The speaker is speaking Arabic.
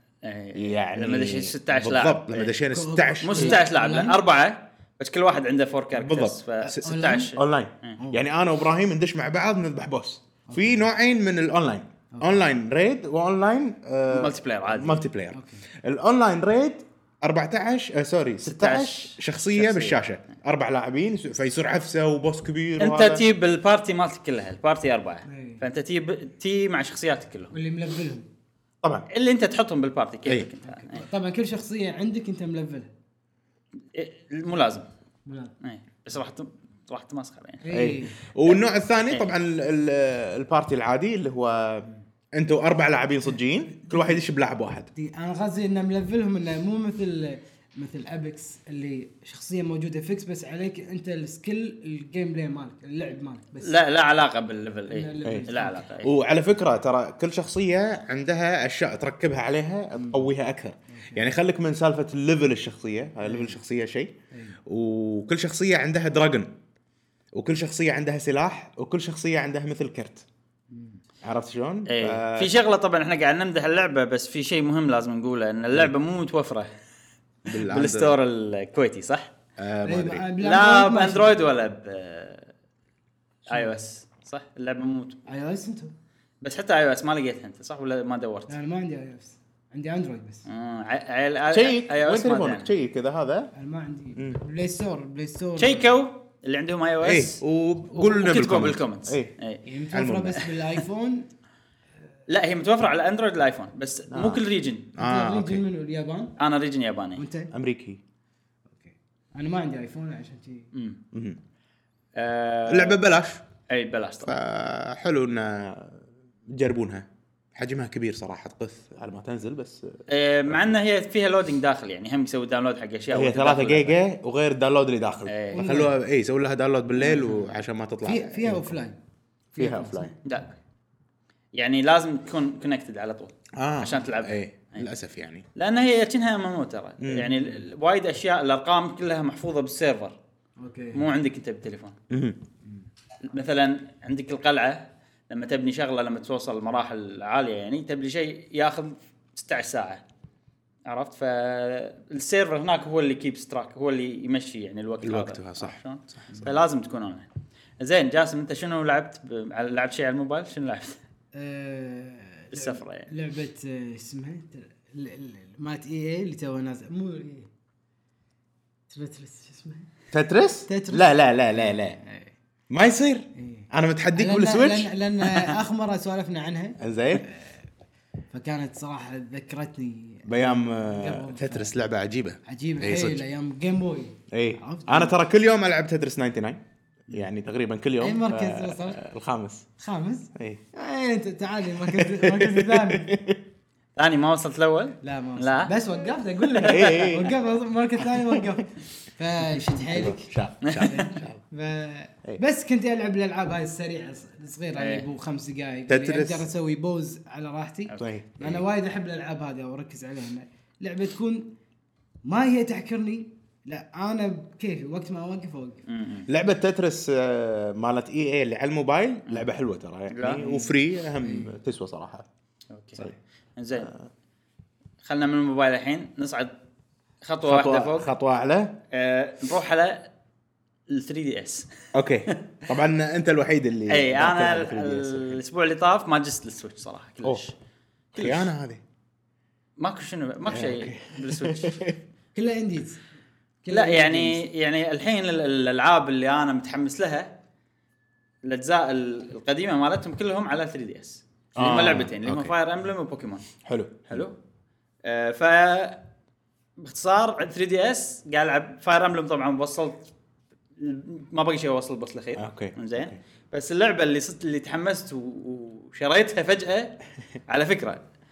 ايه يعني لما دشيت 16 لاعب بالضبط لما إيه. دشينا كو أب. 16 مو 16 لاعب أونلاين؟ لا اربعه بس كل واحد عنده فور كاركترز بالضبط. ف أونلاين؟ 16 اونلاين يعني انا وابراهيم ندش مع بعض نذبح بوس في نوعين من الاونلاين اونلاين ريد واونلاين آه، مالتي بلاير عادي. مالتي بلاير الاونلاين ريد 14 آه سوري 16 شخصيه, شخصية. بالشاشه اربع لاعبين يس- فيصير عفسه وبوس كبير انت وهذا. تجيب البارتي مالتك كلها البارتي اربعه إيه. فانت تجيب تي مع شخصياتك كلهم واللي ملفلهم طبعا اللي انت تحطهم بالبارتي كيفك إيه. انت إيه. طبعا كل شخصيه عندك انت ملفلها إيه، مو لازم ملان. إيه. بس راح تم- راح تمسخر يعني اي اي إيه. والنوع الثاني إيه. طبعا ال- ال- البارتي العادي اللي هو انتم اربع لاعبين صجيين كل واحد يدش بلاعب واحد دي- انا قصدي انه ملفلهم انه مو مثل مثل ابيكس اللي شخصيه موجوده فيكس بس عليك انت السكيل الجيم بلاي مالك اللعب مالك بس لا لا علاقه بالليفل اي إيه. لا علاقه إيه. وعلى فكره ترى كل شخصيه عندها اشياء تركبها عليها تقويها اكثر يعني خليك من سالفه الليفل الشخصيه هاي ليفل الشخصيه شيء وكل شخصيه عندها دراجون وكل شخصيه عندها سلاح وكل شخصيه عندها مثل كرت عرفت شلون؟ ايه ف- في شغله طبعا احنا قاعد نمدح اللعبه بس في شيء مهم لازم نقوله إيه. ان اللعبه مو متوفره بالعند- بالستور الكويتي صح؟ آه، ما إيه، ادري بالعاب- لا ما- باندرويد ولا ب اي او اس صح؟ اللعبه مو مت- اي او اس انتم بس حتى اي او اس ما لقيتها انت صح ولا ما دورت؟ انا ما عندي اي او اس عندي اندرويد بس آه، ع- عيل آي- شيك iOS ما إيه، وين تليفونك دعم. شيك كذا هذا انا ما عندي مم. بلاي ستور بلاي ستور شيكوا اللي عندهم اي او اي اس إيه، وقول لنا وكتبوا بالكومنت بالكومنتس اي اي يعني متوفره المهم. بس بالايفون إيه. لا هي متوفره على اندرويد والايفون بس مو آه. كل ريجن آه، آه أوكي. ريجن منو اليابان انا ريجن ياباني وانت امريكي اوكي انا ما عندي ايفون عشان كذي مم. مهم. آه، اللعبه ببلاش اي بلاش طبعا فحلو ان تجربونها حجمها كبير صراحه تقث على ما تنزل بس آه، مع ان هي فيها لودنج داخل يعني هم يسوي داونلود حق اشياء هي وأنت 3 داخل جيجا وغير الداونلود اللي داخل إيه. فخلوها اي سووا لها داونلود بالليل وعشان ما تطلع إيه. في فيها اوف لاين فيها اوف لاين لا يعني لازم تكون كونكتد على طول آه. عشان تلعب. اي إيه. للاسف يعني لان هي كأنها ام ام ترى يعني ال- ال- وايد اشياء الارقام كلها محفوظه بالسيرفر اوكي مو عندك انت بالتليفون مثلا عندك القلعه لما تبني شغله لما توصل لمراحل عاليه يعني تبني شيء ياخذ 16 ساعه عرفت فالسيرفر هناك هو اللي كيب ستراك هو اللي يمشي يعني الوقت الوقت هذا. هذا، صح. عرفت شلون؟ فلازم تكون اونلاين زين جاسم انت شنو لعبت ب... على- لعبت شيء على الموبايل شنو لعبت؟ آه، بالسفرة يعني. لعبة آه، اسمها تل- ال- ال- مالت اي اي اللي توها نازلة مو اي تريترس شو اسمها؟ تترس؟ تترس. لا لا لا لا لا إيه. ما يصير إيه. انا متحديك لأن- بالسويتش لأن- لان اخر مرة سولفنا عنها زين فكانت صراحة ذكرتني بيام آه، قبل. تترس لعبه عجيبه عجيبة إيه، صدق. حيل ايام جيم بوي اي عرفت؟ انا ترى كل يوم العب تترس 99 يعني تقريبا كل يوم أي مركز آه، وصلت؟ الخامس إيه. خامس اي اي انت تعال المركز المركز الثاني ثاني ما وصلت الاول؟ لا ما لا؟ بس وقفت اقول لك إيه، إيه. وقفت المركز الثاني وقفت فشد حيلك شاب شاب ب- إيه. بس كنت العب الالعاب هاي السريعه الص- الصغيره إيه. اللي ابو يعني خمس دقائق اللي تترس. اقدر اسوي بوز على راحتي طيب انا وايد احب الالعاب هذه واركز عليها إن لعبه تكون ما هي تحكرني لا انا بكيفي وقت ما اوقف اوقف م- م. لعبة تترس آه، مالت اي اي اللي على الموبايل لعبة حلوة ترى لا. يعني وفري اهم تسوى صراحة اوكي زين خلنا من الموبايل الحين نصعد خطوه, واحده خطوة فوق خطوة اعلى آه، نروح على ال 3 دي اس اوكي طبعا انت الوحيد اللي اي انا ذاكرها بال 3DS. الاسبوع إيه، اللي طاف ما جست السويتش صراحه كلش أوه. خيانة هذه ماكو شنو إيه، ماكو شيء بالسويتش كلها انديز لا يعني يعني الحين ال- الالعاب اللي انا متحمس لها الاجزاء ال- القديمه مالتهم كلهم على 3 دي اس اللي هم آه، لعبتين اللي هم أوكي. فاير امبلم وبوكيمون حلو حلو آه ف باختصار عند 3 دي اس قاعد العب فاير امبلم طبعا وصلت ما باقي شيء اوصل بس الاخير آه، أوكي. زين أوكي. بس اللعبه اللي صرت اللي تحمست و- وشريتها فجاه على فكره